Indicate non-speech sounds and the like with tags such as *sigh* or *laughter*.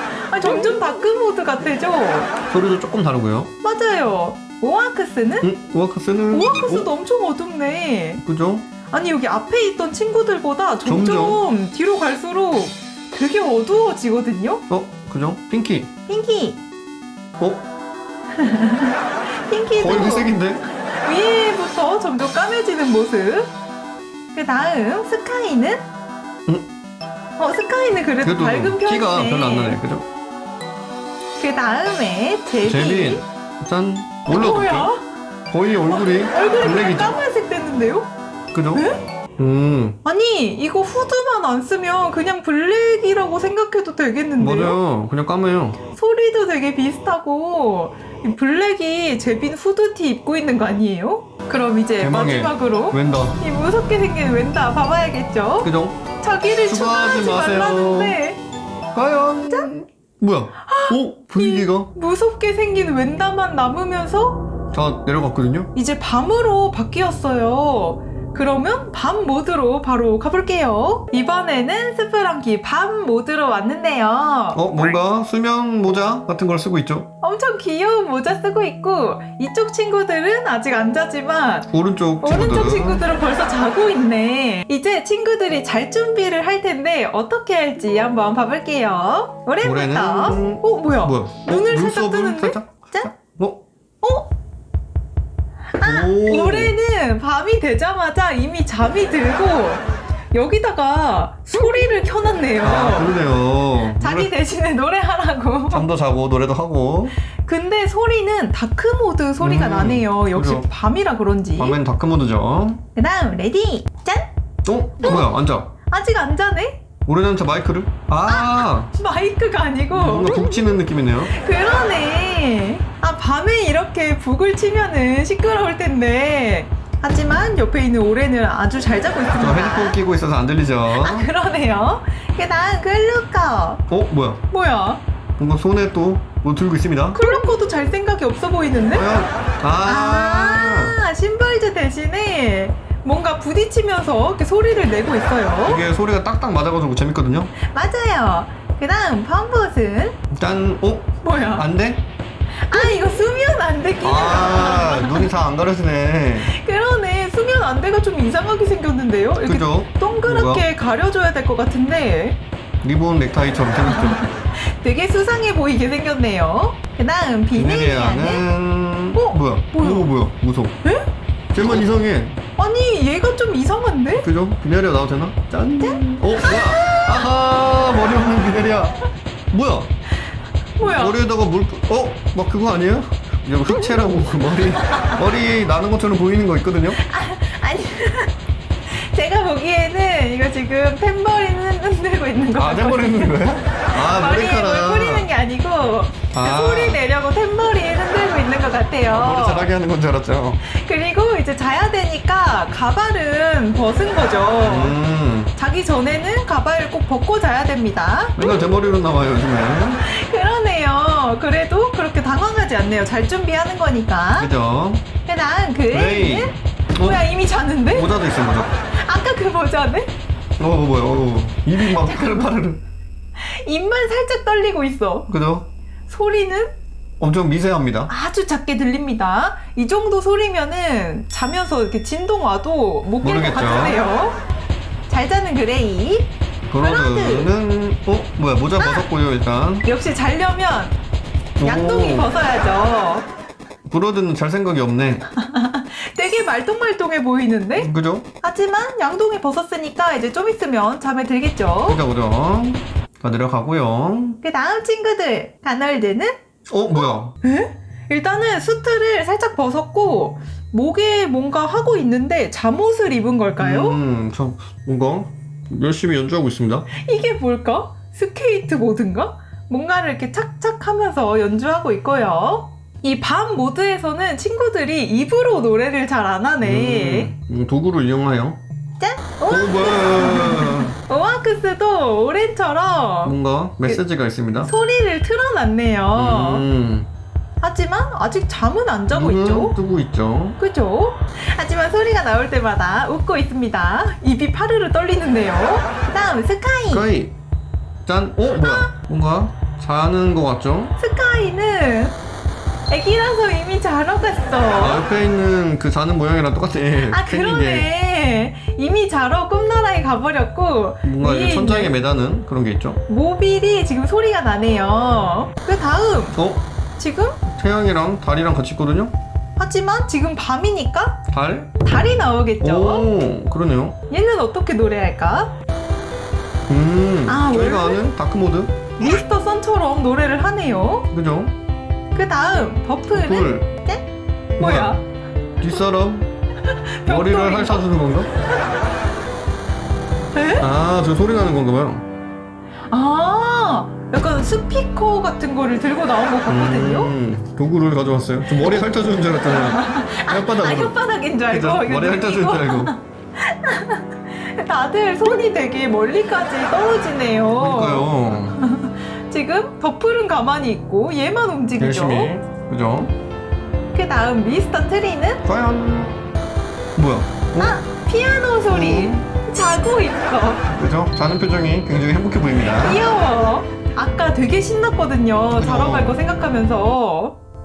아, 점점 다크모드 같아죠? 소리도 조금 다르고요. 맞아요. 오아크스는? 응? 오아카스는 오아크스도 엄청 어둡네. 어? 그죠? 아니 여기 앞에 있던 친구들보다 점점, 점점. 뒤로 갈수록 되게 어두워지거든요. 어? 그죠? 핑키 핑키, 어? 핑키도 거의 회색인데? 위에부터 점점 까매지는 모습. 그 다음 스카이는? 어 스카이는 그래도, 그래도 밝은 편이네. 티가 별로 안 나네. 그죠? 그 다음에 제비. 제빈 일단 올라뒀죠? 뭐야? 거의 얼굴이 얼굴이 블랙이죠? 까만색 됐는데요? 그죠? 음 아니 이거 후드만 안 쓰면 그냥 블랙이라고 생각해도 되겠는데요? 맞아요. 그냥 까매요. 소리도 되게 비슷하고 이 블랙이 제빈 후드티 입고 있는 거 아니에요? 그럼 이제 대망의 마지막으로 웬다. 이 무섭게 생긴 웬다 봐봐야겠죠? 그죠? 자기를 추가하지 추가하지 마세요. 말라는데 과연 뭐야? 오 분위기가 무섭게 생긴 웬다만 남으면서 다 내려갔거든요. 이제 밤으로 바뀌었어요. 그러면 밤 모드로 바로 가볼게요. 이번에는 스프랑키 밤 모드로 왔는데요. 어 뭔가 수면 모자 같은 걸 쓰고 있죠. 엄청 귀여운 모자 쓰고 있고 이쪽 친구들은 아직 안 자지만 오른쪽 친구들. 오른쪽 친구들은 벌써 자고 있네. 이제 친구들이 잘 준비를 할 텐데 어떻게 할지 한번 봐볼게요. 올해부터 올해는 어 뭐야? 뭐야? 눈을 어, 살짝 눈썹을 뜨는데? 살짝? 짠? 어? 어? 오. 올해는 밤이 되자마자 이미 잠이 들고 여기다가 소리를 켜놨네요. 아 그러네요. 자기 노래- 대신에 노래하라고. 잠도 자고 노래도 하고 근데 소리는 다크 모드 소리가 음, 나네요. 역시 그죠. 밤이라 그런지. 밤엔 다크 모드죠. 그 다음 레디 짠! 어? 뭐야? 앉아. 아직 안 자네? 저 마이크를? 아, *laughs* 마이크가 아니고 뭔가 북 치는 느낌이네요. 그러네. 아 밤에 이렇게 북을 치면은 시끄러울 텐데. 하지만 옆에 있는 올해는 아주 잘 자고 저 있습니다. 헤드폰 끼고 있어서 안 들리죠? 아 그러네요. 그다음 글루커. 어? 뭐야? 뭐야? 뭔가 손에 또 뭐 들고 있습니다. 글루커도 잘 생각이 없어 보이는데? 과연? 아, 아 심벌즈 대신에 뭔가 부딪히면서 이렇게 소리를 내고 있어요. 이게 소리가 딱딱 맞아가지고 재밌거든요. 맞아요. 그다음 펌봇은 짠, 어? 뭐야? 안 돼? 아 이거 수면 안돼 끼는 아, 눈이 다 안 가려지네. 그러네 수면 안 돼가 좀 이상하게 생겼는데요 이렇게 그죠? 동그랗게 가려줘야 될 것 같은데 리본 넥타이처럼 생겼죠. *laughs* 되게 수상해 보이게 생겼네요 그 다음 비네리아는 비네리아는 어? 뭐야? 뭐야? 오 뭐야? 무서워. 에? 쟤만 이상해. 아니 얘가 좀 이상한데? 그죠? 비네리아 나와도 되나? 짠. 어 뭐야? 아하 머리 없는 비네리아. 뭐야? 뭐야 머리에다가 물, 뿌- 어? 막 그거 아니에요? 이거 흑채라고 *laughs* 머리, 머리 나는 것처럼 보이는 거 있거든요? 아니 *laughs* 제가 보기에는 이거 지금 탬버린 흔들고 있는 거 아, 탬버린 있는 거예요? 아, 머리에 물 머리카락. 뿌리는 게 아니고 아. 소리 내려고 탬버린 있는 것 같아요 머리 자라게 하는 건 줄 알았죠. 그리고 이제 자야 되니까 가발은 벗은 거죠. 음. 자기 전에는 가발을 꼭 벗고 자야 됩니다. 맨날 대머리로 나와요, 요즘에. *laughs* 그러네요. 그래도 그렇게 당황하지 않네요. 잘 준비하는 거니까. 그죠? 그 그레이. 그레이는 어? 뭐야 이미 잤는데? 모자도 있어, 모자. 아까 그 모자네? 어, 뭐야, 어. 입이 막 파르파르. 입만 살짝 떨리고 있어. 그죠? 소리는 엄청 미세합니다. 아주 작게 들립니다. 이 정도 소리면은 자면서 이렇게 진동 와도 못 깰 것 모르겠죠. 같은데요. 잘 자는 그레이. 브로드는, 어? 뭐야, 모자 벗었고요, 일단. 역시 자려면 양동이 오. 벗어야죠. 브로드는 잘 생각이 없네. *laughs* 되게 말똥말똥해 보이는데? 그죠? 하지만 양동이 벗었으니까 이제 좀 있으면 잠에 들겠죠. 그죠, 그죠? 다 내려가고요. 그 다음 친구들, 가널드는 어, 뭐야? 일단은 수트를 살짝 벗었고 목에 뭔가 하고 있는데 잠옷을 입은 걸까요? 음, 참, 뭔가 열심히 연주하고 있습니다. 이게 뭘까? 스케이트 보드인가? 뭔가를 이렇게 착착 하면서 연주하고 있고요. 이 밤 모드에서는 친구들이 입으로 노래를 잘 안 하네. 음, 음, 도구를 이용하여. 짠! 오! 오, 뭐야. 오마크스도 올해처럼 뭔가 메시지가 있습니다. 소리를 틀어놨네요. 음, 하지만 아직 잠은 안 자고 눈은 있죠. 뜨고 있죠. 그죠? 하지만 소리가 나올 때마다 웃고 있습니다. 입이 파르르 떨리는데요. 다음 스카이. 스카이. 짠. 어 뭐야? 뭔가 자는 것 같죠? 스카이는 애기라서 이미 자러 아, 갔어. 옆에 있는 그 자는 모양이랑 똑같아. 아 생긴 게. 그러네. 이미 자러 꿈나라에 가버렸고 뭔가 위에 이제 천장에 매다는 그런 게 있죠. 모빌이 지금 소리가 나네요. 그 다음 어? 지금 태양이랑 달이랑 같이 있거든요? 하지만 지금 밤이니까 달? 달이 나오겠죠. 오, 그러네요. 얘는 어떻게 노래할까? 음, 아, 저희가 원래? 아는 다크모드? 미스터 선처럼 노래를 하네요. 그죠? 그 다음 버프는 불. 뭐야? 뒷사람? *laughs* 머리를 벽돌인가? 핥아주는 건가? 에? 아, 저 소리 나는 건가 봐요. 아 약간 스피커 같은 거를 들고 나온 것 같거든요. 음, 도구를 가져왔어요. 저 머리 핥아주는 줄 알았잖아요. *laughs* 아 혓바닥으로. 혓바닥인 줄 알고 그죠? 이거 머리 핥아주는 줄 눈이고. 알고. *laughs* 다들 손이 되게 멀리까지 떨어지네요. 그러니까요. 지금 더풀은 가만히 있고 얘만 움직이죠. 열심히. 그죠? 그 다음 미스터 트리는 과연. 뭐야? 어? 아 피아노 소리 자고 있어. 그죠? 자는 표정이 굉장히 행복해 보입니다. 귀여워. 아까 되게 신났거든요. 자러 갈 거 생각하면서